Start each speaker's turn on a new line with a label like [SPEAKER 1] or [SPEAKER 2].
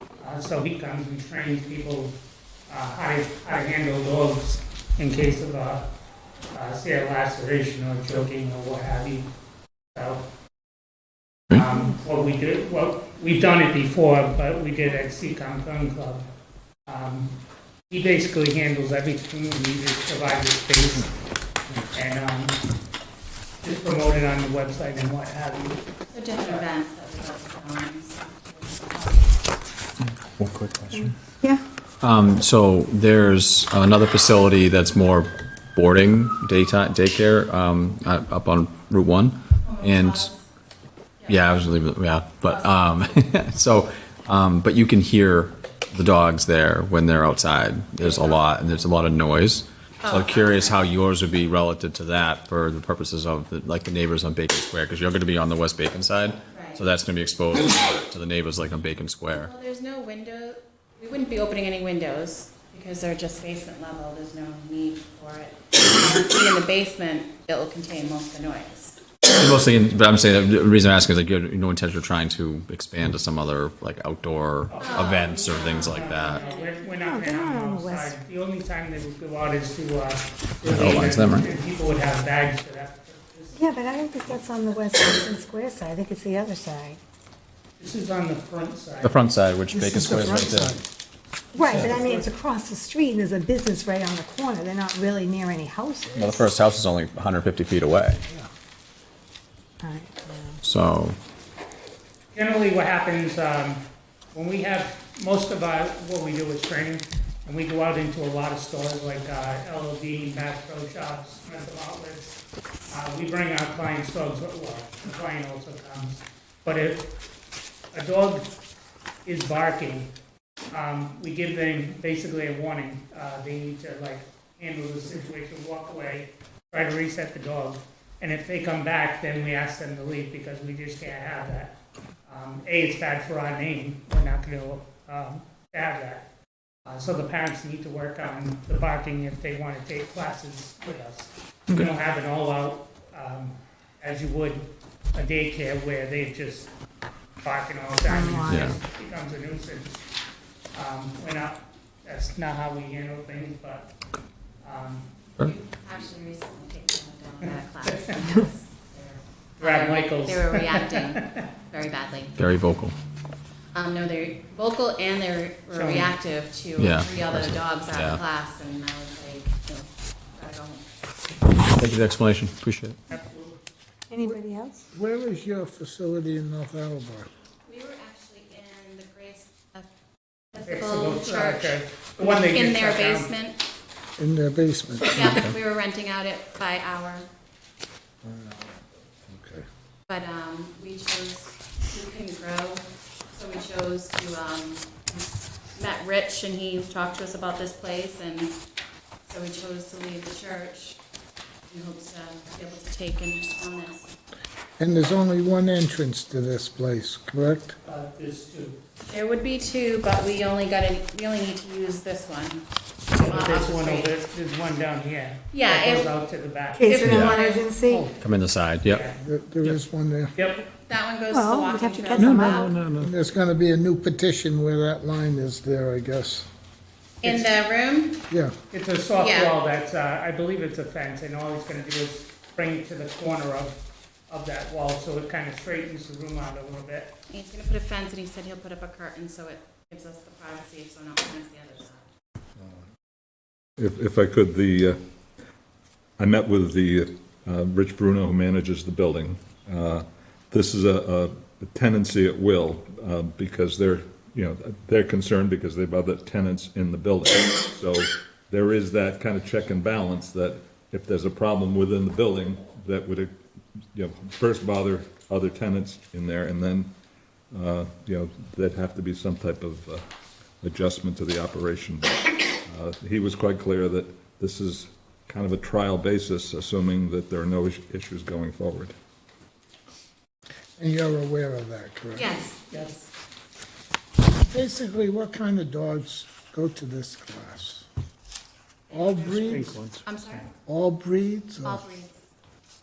[SPEAKER 1] Uh, So he comes and trains people uh, how to how to handle dogs in case of, uh, uh, say, a laceration or choking or what have you. So um, what we do, well, we've done it before, but we did at Seacom Gun Club. Um, He basically handles everything, and he just provides the space, and um, just promote it on the website and what have you.
[SPEAKER 2] So different events that we
[SPEAKER 3] One quick question.
[SPEAKER 4] Yeah.
[SPEAKER 3] Um, so there's another facility that's more boarding, daytime, daycare, um, uh, up on Route One. And, yeah, I was leaving, yeah, but, um, so, um, but you can hear the dogs there when they're outside. There's a lot, and there's a lot of noise. So I'm curious how yours would be relative to that for the purposes of, the- like, the neighbors on Bacon Square, because you're gonna be on the West Bacon side. So
[SPEAKER 2] Right.
[SPEAKER 3] that's gonna be exposed to the neighbors like on Bacon Square.
[SPEAKER 2] Well, there's no window, we wouldn't be opening any windows because they're just basement level, there's no need for it. Being In the basement, it will contain most of the noise.
[SPEAKER 3] Mostly, in- but I'm saying the reason I'm asking is like you have no intention of trying to expand to some other like outdoor events or things like that.
[SPEAKER 1] No, We're, we're not
[SPEAKER 4] No, Oh, they're
[SPEAKER 1] gonna
[SPEAKER 4] not
[SPEAKER 1] have
[SPEAKER 4] on the
[SPEAKER 1] them
[SPEAKER 4] west.
[SPEAKER 1] outside. The only time they would go out is to, uh.
[SPEAKER 3] Oh,
[SPEAKER 1] relieve
[SPEAKER 3] lines them,
[SPEAKER 1] and-
[SPEAKER 3] right?
[SPEAKER 1] and People would have bags for that. This-
[SPEAKER 4] Yeah, but I don't think that's on the West Hudson Square side, I think it's the other side.
[SPEAKER 1] This is on the front side.
[SPEAKER 3] The front side, which Bacon
[SPEAKER 5] This is the
[SPEAKER 3] Square is right
[SPEAKER 5] front
[SPEAKER 3] there.
[SPEAKER 5] side.
[SPEAKER 4] Right, but I mean, it's across the street, and there's a business right on the corner, they're not really near any houses.
[SPEAKER 3] Well, the first house is only 150 feet away,
[SPEAKER 4] All right,
[SPEAKER 3] so
[SPEAKER 1] Generally, what happens, um, when we have, most of our, what we do is training, and we go out into a lot of stores like, uh, LOD, Bass Pro Shops, Smith Outlets. Uh, we bring our clients dogs, but, well, the client also comes. But if a dog is barking, um, we give them basically a warning. Uh, they need to like handle the situation, walk away, try to reset the dog. And if they come back, then we ask them to leave because we just can't have that. Um, a, it's bad for our name. We're not going to um, have that. Uh, so the parents need to work on the barking if they want to take classes with us. We don't have an all-out um, as you would a daycare where they just barking all the time. It's
[SPEAKER 3] Yeah.
[SPEAKER 1] just- Becomes a nuisance. Um, we're not, that's not how we handle things, but, um,
[SPEAKER 2] We Actually recently taken them down that class.
[SPEAKER 1] Brad Michaels.
[SPEAKER 2] They were reacting very badly.
[SPEAKER 3] very vocal.
[SPEAKER 2] Um, no, they're vocal and they're were
[SPEAKER 1] Showing.
[SPEAKER 2] reactive to
[SPEAKER 3] Yeah,
[SPEAKER 2] three other
[SPEAKER 3] impressive.
[SPEAKER 2] dogs out
[SPEAKER 3] Yeah.
[SPEAKER 2] of class, and I was like, no, gotta go home.
[SPEAKER 3] Thank you for the explanation. Appreciate it.
[SPEAKER 1] absolutely.
[SPEAKER 4] anybody else?
[SPEAKER 5] Where is your facility in North Attleboro?
[SPEAKER 2] We were actually in the Grace Episcopal
[SPEAKER 1] Fixable
[SPEAKER 2] Church,
[SPEAKER 1] church. The one they
[SPEAKER 2] in
[SPEAKER 1] just
[SPEAKER 2] their
[SPEAKER 1] shut down.
[SPEAKER 2] basement.
[SPEAKER 5] In their basement?
[SPEAKER 2] Yeah, we were renting out it by hour,
[SPEAKER 5] Okay.
[SPEAKER 2] but, um, we chose, we couldn't grow, so we chose to, um, met Rich and he talked to us about this place, and so we chose to leave the church in hopes to be able to take interest on this.
[SPEAKER 5] And there's only one entrance to this place, correct?
[SPEAKER 1] Uh, there's two.
[SPEAKER 2] There would be two, but we only got to, we only need to use this one.
[SPEAKER 1] But There's one
[SPEAKER 2] Street.
[SPEAKER 1] over, there's one down here.
[SPEAKER 2] Yeah,
[SPEAKER 1] That goes
[SPEAKER 2] it-
[SPEAKER 1] out to the back.
[SPEAKER 4] Case
[SPEAKER 2] If
[SPEAKER 4] of
[SPEAKER 2] we
[SPEAKER 4] an
[SPEAKER 2] wanted-
[SPEAKER 4] emergency?
[SPEAKER 3] Come in the side. Yep.
[SPEAKER 1] Yeah.
[SPEAKER 5] There there is one there.
[SPEAKER 1] Yep,
[SPEAKER 2] That one goes to the
[SPEAKER 4] Well, we'd
[SPEAKER 2] walking
[SPEAKER 4] have to
[SPEAKER 2] trail.
[SPEAKER 4] cut them out.
[SPEAKER 3] no,
[SPEAKER 5] And there's gonna be a new petition where that line is there, I guess.
[SPEAKER 2] In the room,
[SPEAKER 5] Yeah,
[SPEAKER 1] it's a soft
[SPEAKER 2] Yeah.
[SPEAKER 1] wall that's, uh, I believe it's a fence, and all he's gonna do is bring it to the corner of, of that wall, so it kind of straightens the room out a little bit.
[SPEAKER 2] he's gonna put a fence, and he said he'll put up a curtain, so it gives us the privacy, so no one sees the other side.
[SPEAKER 6] If, if I could, the, uh, I met with the, uh, Rich Bruno, who manages the building. Uh, This is a a tenancy at will, uh, because they're, you know, they're concerned because they have other tenants in the building. So there is that kind of check and balance that if there's a problem within the building, that would, you know, first bother other tenants in there, and then, uh, you know, there'd have to be some type of uh, adjustment to the operation. Uh, He was quite clear that this is kind of a trial basis, assuming that there are no is- issues going forward.
[SPEAKER 5] and you're aware of that, correct?
[SPEAKER 2] Yes.
[SPEAKER 1] Yes.
[SPEAKER 5] Basically, what kind of dogs go to this class? All breeds,
[SPEAKER 2] I'm sorry,
[SPEAKER 5] all breeds? or-
[SPEAKER 2] all breeds.